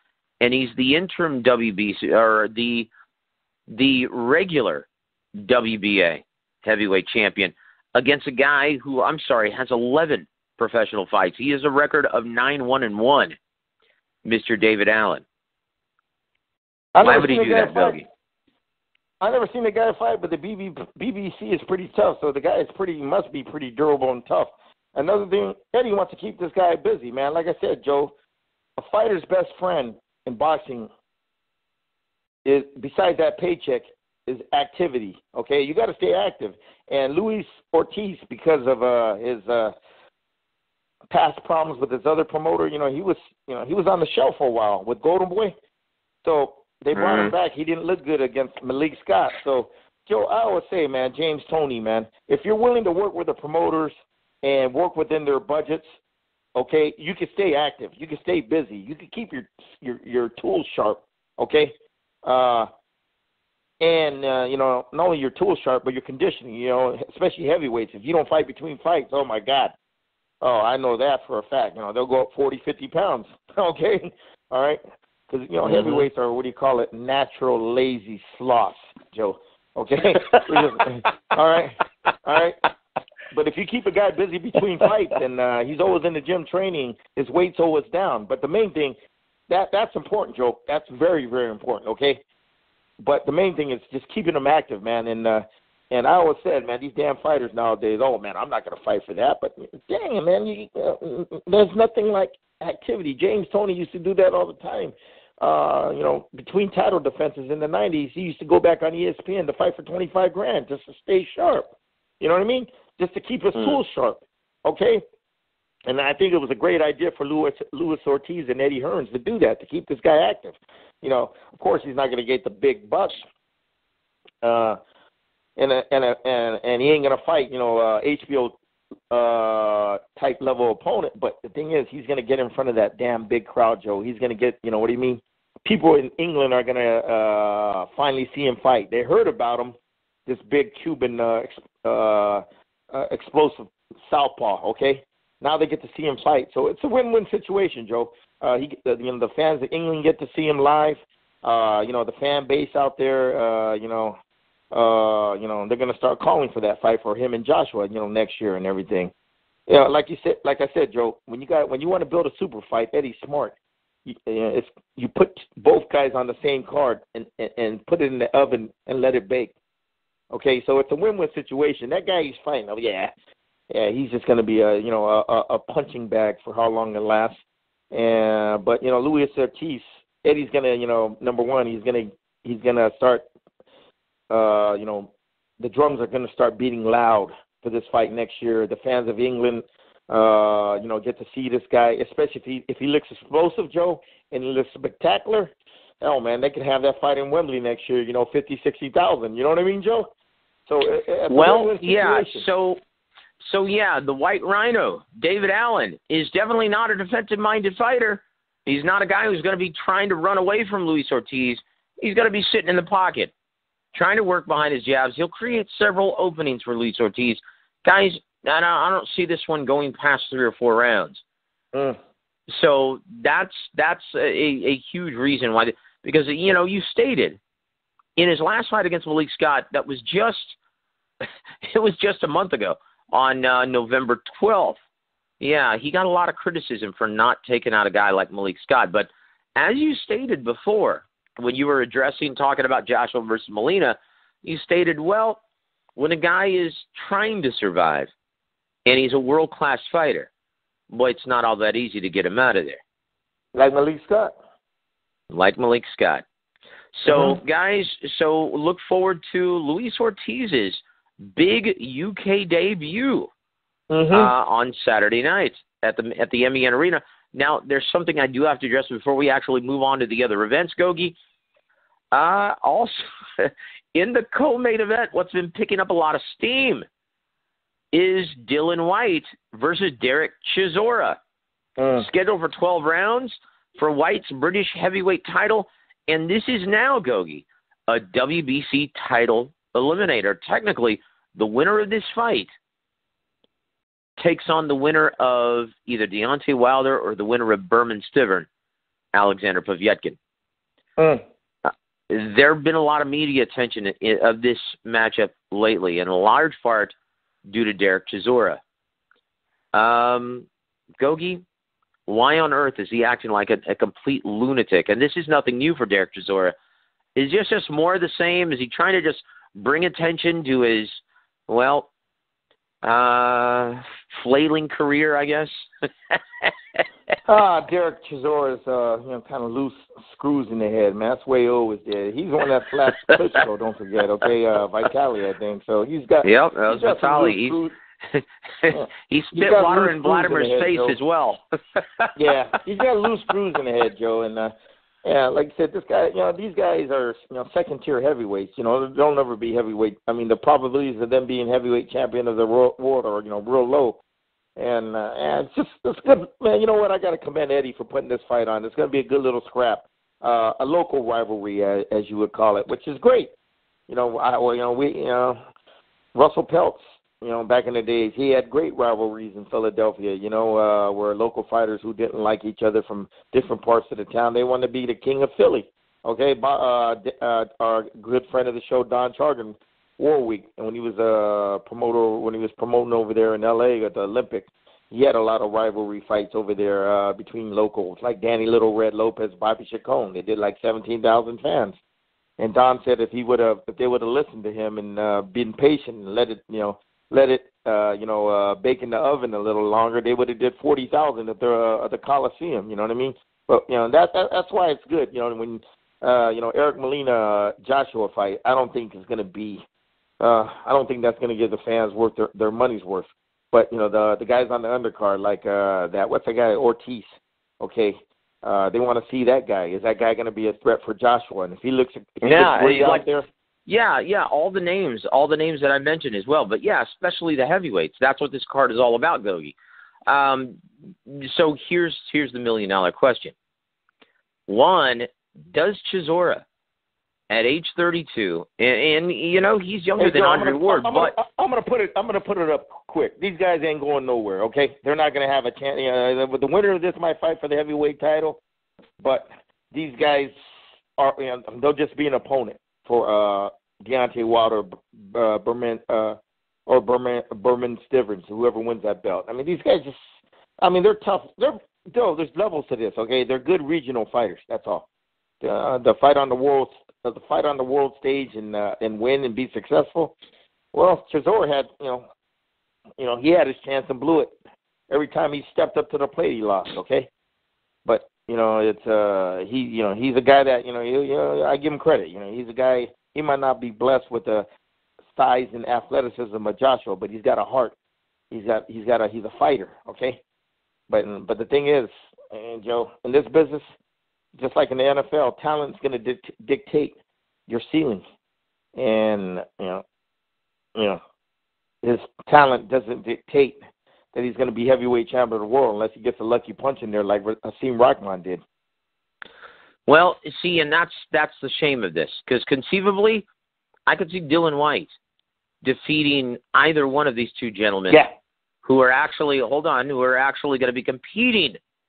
and he's the interim WBC or the the regular WBA heavyweight champion against a guy who I'm sorry has 11 professional fights. He has a record of 9-1 and 1. Mr. David Allen. Why would he do that, Dougie? I never seen a guy fight, but the BB, BBC is pretty tough. So the guy is pretty must be pretty durable and tough. Another thing, Eddie wants to keep this guy busy, man. Like I said, Joe, a fighter's best friend in boxing is besides that paycheck is activity. Okay, you got to stay active. And Luis Ortiz, because of uh, his uh, past problems with his other promoter, you know, he was, you know, he was on the shelf for a while with Golden Boy. So they brought mm-hmm. him back. He didn't look good against Malik Scott. So, Joe, I would say, man, James Toney, man, if you're willing to work with the promoters and work within their budgets, okay, you can stay active. You can stay busy. You can keep your your your tools sharp. Okay, uh, and uh, you know not only your tools sharp, but your conditioning. You know, especially heavyweights. If you don't fight between fights, oh my God. Oh, I know that for a fact. You know, they'll go up 40, 50 pounds. Okay, all right. Because you know mm-hmm. heavyweights are what do you call it? Natural lazy sloths, Joe. Okay. all right. All right. But if you keep a guy busy between fights and uh, he's always in the gym training, his weight's always down. But the main thing, that that's important, Joe. That's very very important. Okay. But the main thing is just keeping them active, man. And uh, and I always said, man, these damn fighters nowadays. Oh man, I'm not gonna fight for that. But dang man, you, uh, there's nothing like activity. James Toney used to do that all the time uh, you know, between title defenses in the 90s, he used to go back on ESPN to fight for 25 grand just to stay sharp. You know what I mean? Just to keep his mm. tools sharp. Okay? And I think it was a great idea for Luis, Luis Ortiz and Eddie Hearns to do that, to keep this guy active. You know, of course, he's not going to get the big bucks. Uh, and, a, and, a, and, and he ain't going to fight, you know, uh, HBO uh type level opponent. But the thing is, he's going to get in front of that damn big crowd, Joe. He's going to get, you know, what do you mean? People in England are going to uh finally see him fight. They heard about him, this big Cuban uh, uh, uh explosive southpaw. Okay, now they get to see him fight. So it's a win-win situation, Joe. Uh, he, uh, you know, the fans of England get to see him live. Uh, you know, the fan base out there, uh, you know, uh, you know, they're going to start calling for that fight for him and Joshua, you know, next year and everything. You know, like you said, like I said, Joe, when you got when you want to build a super fight, Eddie's smart. You, it's you put both guys on the same card and, and and put it in the oven and let it bake. Okay, so it's a win-win situation. That guy he's fighting, oh yeah, yeah, he's just going to be a you know a, a punching bag for how long it lasts. And but you know, Luis Ortiz, Eddie's going to you know number one, he's going to he's going to start uh, you know, the drums are going to start beating loud for this fight next year. The fans of England, uh, you know, get to see this guy, especially if he if he looks explosive, Joe, and he looks spectacular. Hell, man, they could have that fight in Wembley next year. You know, fifty, sixty thousand. You know what I mean, Joe? So, well, yeah. So, so yeah, the White Rhino, David Allen, is definitely not a defensive-minded fighter. He's not a guy who's going to be trying to run away from Luis Ortiz. He's going to be sitting in the pocket trying to work behind his jabs. He'll create several openings for Luis Ortiz. Guys, I don't, I don't see this one going past three or four rounds. Mm. So that's that's a, a huge reason why. Because you know you stated in his last fight against Malik Scott that was just it was just a month ago on uh, November 12th. Yeah, he got a lot of criticism for not taking out a guy like Malik Scott, but as you stated before, when you were addressing talking about Joshua versus Molina, you stated, well, when a guy is trying to survive and he's a world class fighter, boy, it's not all that easy to get him out of there. Like Malik Scott. Like Malik Scott. So, mm-hmm. guys, so look forward to Luis Ortiz's big UK debut mm-hmm. uh, on Saturday night at the at the MEN Arena. Now, there's something I do have to address before we actually move on to the other events, Gogi. Uh, also, in the co-main event, what's been picking up a lot of steam is Dillian Whyte versus Derek Chisora. Uh. Scheduled for 12 rounds for Whyte's British heavyweight title, and this is now, Gogi, a WBC title eliminator. Technically, the winner of this fight takes on the winner of either Deontay Wilder or the winner of Berman Stiverne, Alexander Povetkin. Mm. Uh, there have been a lot of media attention of this matchup lately, in a large part due to Derek Chisora. Um, Gogi, why on earth is he acting like a, a complete lunatic? And this is nothing new for Derek Chisora. Is this just more of the same? Is he trying to just bring attention to his, well, uh, flailing career, I guess. ah, Derek Chisora's uh, you know, kind of loose screws in the head, man. That's way always there. He's on that flat Klitschko, don't forget, okay? Uh, Vitali, I think. So he's got. Yep, that was Vitali. he spit water in Vladimir's face as well. yeah, he's got loose screws in the head, Joe, and uh, yeah, like I said, this guy, you know, these guys are, you know, second tier heavyweights. You know, they'll never be heavyweight. I mean, the probabilities of them being heavyweight champion of the world are, you know, real low. And, uh, and it's just, it's good, man. You know what? I got to commend Eddie for putting this fight on. It's going to be a good little scrap, uh, a local rivalry, as, as you would call it, which is great. You know, I, well, you know, we, you know, Russell Peltz you know, back in the days, he had great rivalries in Philadelphia, you know, uh, where local fighters who didn't like each other from different parts of the town, they wanted to be the king of Philly. Okay, uh, uh, our good friend of the show, Don Chargin, Warwick, and when he was a promoter, when he was promoting over there in L.A. at the Olympics, he had a lot of rivalry fights over there uh, between locals, like Danny Little, Red Lopez, Bobby Chacon. They did like 17,000 fans. And Don said if he would have, if they would have listened to him and uh, been patient and let it, you know, let it uh, you know uh, bake in the oven a little longer, they would have did forty thousand at the uh, at the Coliseum. You know what I mean? But you know that, that that's why it's good. You know when uh, you know Eric Molina uh, Joshua fight, I don't think is going to be. Uh, I don't think that's going to give the fans worth their, their money's worth. But you know the the guys on the undercard like uh, that. What's the guy Ortiz? Okay, uh, they want to see that guy. Is that guy going to be a threat for Joshua? And if he looks, if he yeah, looks like, out there, yeah, yeah, all the names, all the names that I mentioned as well. But yeah, especially the heavyweights. That's what this card is all about, Gogi. Um, so here's here's the million dollar question. One, does Chisora at age 32, and, and you know he's younger hey, than Joe, Andre I'm gonna, Ward, I'm but gonna, I'm gonna put it I'm gonna put it up quick. These guys ain't going nowhere. Okay, they're not gonna have a chance. You know, the winner of this might fight for the heavyweight title, but these guys are you know, they'll just be an opponent for uh, Deontay Wilder, uh, Berman, uh, or Berman, Berman Stiverne, whoever wins that belt. I mean, these guys just, I mean, they're tough. They're, no, there's levels to this. Okay, they're good regional fighters. That's all. Uh, the fight on the world, the fight on the world stage, and uh, and win and be successful. Well, Chisora had, you know, you know, he had his chance and blew it. Every time he stepped up to the plate, he lost. Okay, but you know, it's uh he you know he's a guy that you know you, you know I give him credit. You know, he's a guy. He might not be blessed with the size and athleticism of Joshua, but he's got a heart. He's got he's got a he's a fighter. Okay, but but the thing is, and Joe, in this business, just like in the NFL, talent's going to dict- dictate your ceiling, and you know, you know, his talent doesn't dictate that he's going to be heavyweight champion of the world unless he gets a lucky punch in there like Hasim Rahman did. Well, see, and that's that's the shame of this because conceivably, I could see Dillian Whyte defeating either one of these two gentlemen. Yeah. Who are actually hold on, who are actually going to be competing